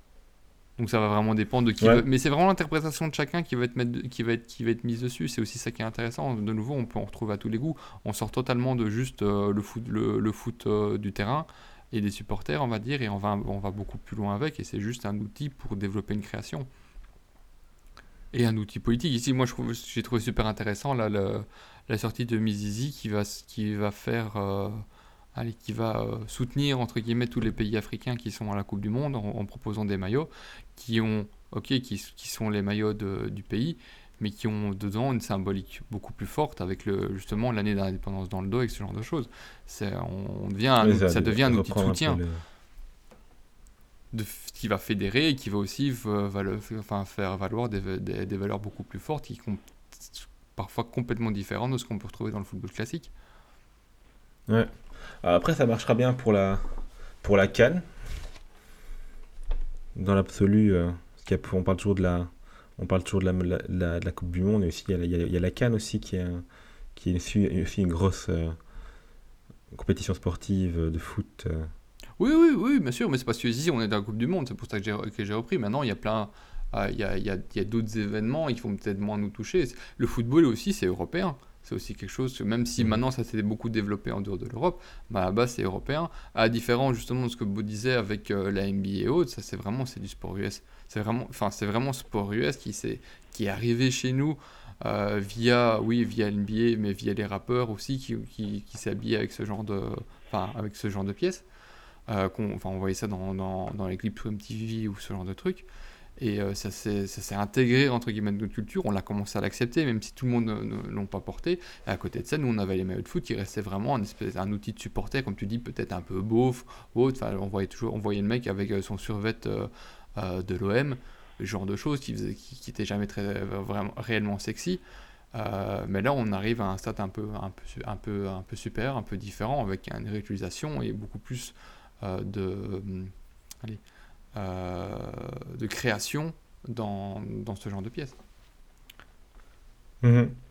Donc ça va vraiment dépendre de qui Ouais. veut- mais c'est vraiment l'interprétation de chacun qui va être mettre- qui va être qui va être mise dessus, c'est aussi ça qui est intéressant. De nouveau, on peut en retrouver à tous les goûts. On sort totalement de juste euh, le foot le, le foot euh, du terrain et des supporters, on va dire, et on va, on va beaucoup plus loin avec, et c'est juste un outil pour développer une création. Et un outil politique. Ici, moi, j'ai trouvé super intéressant là, le- la sortie de Mizizi qui va, qui va faire, euh, allez, qui va soutenir, entre guillemets, tous les pays africains qui sont à la Coupe du Monde en, en proposant des maillots qui ont, ok, qui, sont les maillots de- du pays, mais qui ont dedans une symbolique beaucoup plus forte avec le, justement l'année d'indépendance dans le dos et ce genre de choses. C'est, on, on devient ça, devient un outil de soutien de, qui va fédérer et qui va aussi enfin, faire valoir des, va- des- des valeurs beaucoup plus fortes qui sont parfois complètement différentes de ce qu'on peut retrouver dans le football classique. Après, ça marchera bien pour la, pour la Cannes. Dans l'absolu, euh, parce qu'il y a- on parle toujours de la, on parle toujours de la, de la Coupe du Monde, et aussi il y a, il la Cannes aussi qui est, qui est aussi, une grosse euh, compétition sportive de foot. euh. Oui, oui, oui, bien sûr, mais c'est parce que ici on est dans la Coupe du Monde, c'est pour ça que j'ai, repris. Maintenant, il y a plein, euh, y a, a- d'autres événements, ils vont peut-être moins nous toucher. Le football aussi, c'est européen. C'est aussi quelque chose, que même si Mhm. maintenant ça s'est beaucoup développé en dehors de l'Europe, bah, à la base c'est européen. À la différence justement de ce que Beau disait avec euh, la NBA et autres, ça c'est vraiment c'est du sport US. C'est vraiment, enfin c'est vraiment sport US qui, s'est- qui est arrivé chez nous euh, via, oui, via NBA, mais via les rappeurs aussi qui, qui, qui s'habillent avec ce genre de, enfin avec ce genre de pièces. Euh, enfin, on voyait ça dans, dans, dans les clips sur MTV ou ce genre de trucs. Et euh, ça s'est intégré entre guillemets de notre culture. On l'a commencé à l'accepter, même si tout le monde ne, l'ont pas porté. À côté de ça, nous on avait les maillots de foot qui restaient vraiment un, espèce, un outil de supporter, comme tu dis, peut-être un peu beauf autre. Enfin, on voyait toujours, on voyait le mec avec euh, son survêt euh, de l'OM, genre de choses qui faisait, qui, qui était jamais très vraiment réellement sexy. Mais là, on arrive à un stade un peu, un peu, un peu, un peu supérieur, un peu différent, avec une réutilisation et beaucoup plus de, hum, allez, de création dans, dans ce genre de pièces. Mhm.